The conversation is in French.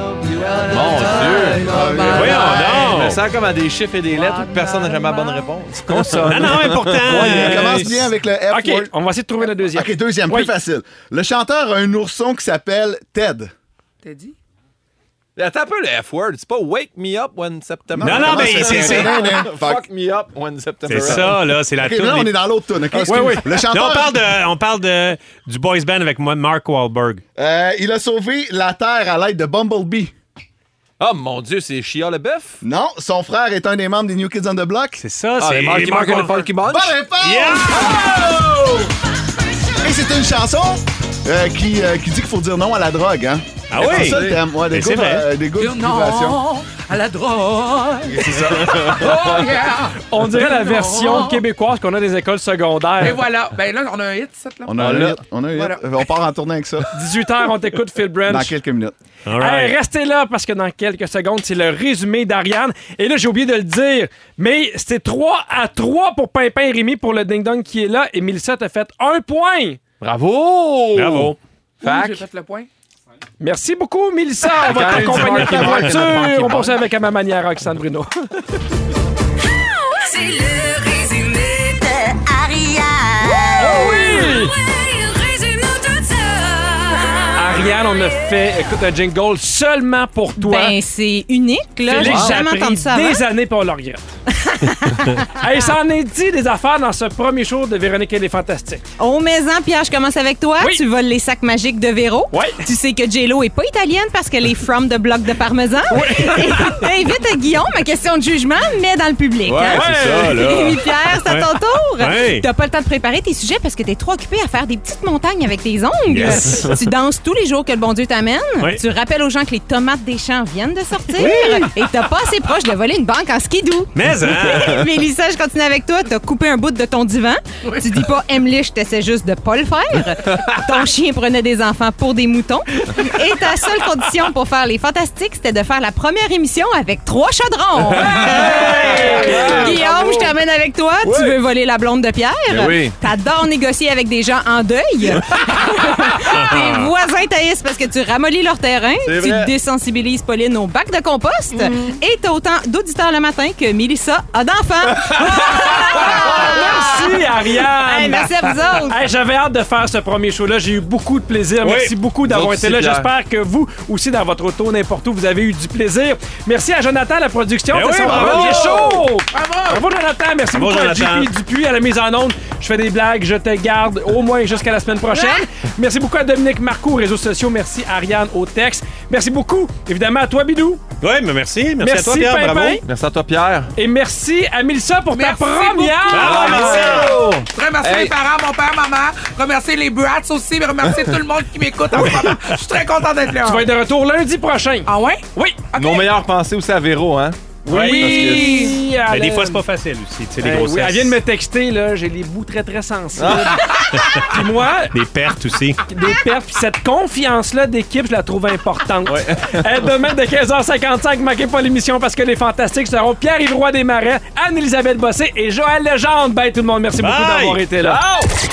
Mon Dieu! Voyons Ben, Je me donc! sens comme à des chiffres et des lettres où personne n'a jamais la bonne réponse. Non, Ah, non, important! Il Euh, commence bien avec le F OK, on va essayer de trouver la deuxième. word. OK, deuxième, Oui. plus facile. Le chanteur a un ourson qui s'appelle Ted. T'as dit? Attends un peu le F-word, c'est pas Wake Me Up When September. Non, non, Comment mais ça c'est- fait? c'est- Non, non, Fuck fuck. me up when September. C'est ça, là, c'est la OK, toune là, on des- est dans l'autre tune. OK, excuse. oui, oui. Le Là, chanteur, on parle, de, on parle de, du boys band avec moi, Mark Wahlberg. euh, il a sauvé la Terre à l'aide de Bumblebee. Oh mon dieu, c'est Chia le bœuf? Non, son frère est un des membres des New Kids on the Block. C'est ça, Ah, c'est mais Marky Mark and the Funky Bunch? Bonne réponse! Oh! Yeah! Et c'est une chanson euh, qui, euh, qui dit qu'il faut dire non à la drogue, hein? Ah C'est oui? ça le thème. Ouais, des Mais goûts c'est de- vrai. euh, des goûts de Dire privation. non à la drogue. Oh yeah! On dirait la Non. version québécoise qu'on a des écoles secondaires. Et voilà. Ben là, on a un hit, cette là. On a un Voilà. hit, on a un hit. Voilà. Euh, On part en tournée avec ça 18h, on t'écoute, Phil dans Branch. quelques minutes. All Hey, right. restez là parce que dans quelques secondes, c'est le résumé d'Ariane. Et là, j'ai oublié de le dire, mais c'était 3 à 3 pour Pimpin et Rémi pour le ding-dong qui est là. Et Milsa t'a fait un point. Bravo! Bravo. Fac. J'ai fait le point. Merci beaucoup, Milsa. On va Quand même, t'accompagner de du ta Marky Mark. voiture. On poursuit avec à ma manière, Roxane Bruno. C'est le résumé de Ariane. oui! résume tout ça. Ariane, on a fait, écoute, un jingle seulement pour toi. Ben, c'est unique, là. J'ai Félix, ça a jamais pris entendu ça avant. des années, pour on le regrette. hey, ça en est dit des affaires dans ce premier show de Véronique et les Fantastiques. Au maison, Pierre, je commence avec toi. Oui. Tu voles les sacs magiques de Véro. Ouais. Tu sais que J-Lo est pas italienne parce qu'elle est from the block de parmesan. Et T'invites Guillaume à question de jugement, mais dans le public. Ouais, hein. c'est ça, là. Rémi Pierre, c'est à ton tour. Ouais. T'as pas le temps de préparer tes sujets parce que t'es trop occupé à faire des petites montagnes avec tes ongles. Yes. Tu danses tous les jours que le bon Dieu t'amène. Ouais. Tu rappelles aux gens que les tomates des champs viennent de sortir. Et t'as pas assez proche de voler une banque en skidoo. Mais, hein? Mélissa, je continue avec toi. T'as coupé un bout de ton divan. Tu dis pas Emlich, t'essaies juste de pas le faire. ton chien prenait des enfants pour des moutons. Et ta seule condition pour faire les fantastiques, c'était de faire la première émission avec trois chaudrons. Guillaume, je t'amène avec toi. Tu veux voler la blonde de Pierre. Ben oui. T'adores négocier avec des gens en deuil. Tes voisins taillissent parce que tu ramollis leur terrain. C'est Tu vrai. désensibilises Pauline au bac de compost. Et t'as autant d'auditeurs le matin que Mélissa a d'enfants. Merci, Ariane. Ah! Hey, merci à vous autres. Hey, J'avais hâte de faire ce premier show-là. J'ai eu beaucoup de plaisir. Oui. Merci beaucoup Nous d'avoir autres été aussi, là. Pierre. J'espère que vous aussi, dans votre auto, n'importe où, vous avez eu du plaisir. Merci à Jonathan, la production. Ben C'est oui, son bravo. premier show. Bravo! Bravo, Jonathan. Merci Bravo, beaucoup à Jonathan. JP Dupuis à la mise en onde. Je fais des blagues. Je te garde au moins jusqu'à la semaine prochaine. Merci beaucoup à Dominique Marcoux aux réseaux sociaux. Merci, Ariane, au texte. Merci beaucoup, évidemment, à toi, Bidou. Oui, mais merci. Merci, à Merci, toi, Pierre. Pimpin. Bravo. Merci à toi, Pierre. Et merci à Milsa pour Merci ta première. Bravo, Ah, merci. Remercier Hey. mes parents, mon père, maman. Remercier les brats aussi, mais remercier tout le monde qui m'écoute en ce moment. Je suis très content d'être là. Tu vas être de retour lundi prochain. Ah ouais? Oui. Nos meilleures pensées aussi à Véro, hein? Oui. Mais des Alain. fois, c'est pas facile aussi. Tu sais, des Ben grossesses. oui, elle vient de me texter, là, j'ai les bouts très très sensibles. puis moi, Des pertes aussi. des pertes, puis cette confiance-là d'équipe, je la trouve importante. Et demain, de 15h55, manquez pas l'émission parce que les fantastiques seront Pierre-Yves Roy Desmarais, Anne-Elisabeth Bossé et Joël Legendre. Bye tout le monde, merci beaucoup Bye. d'avoir été là.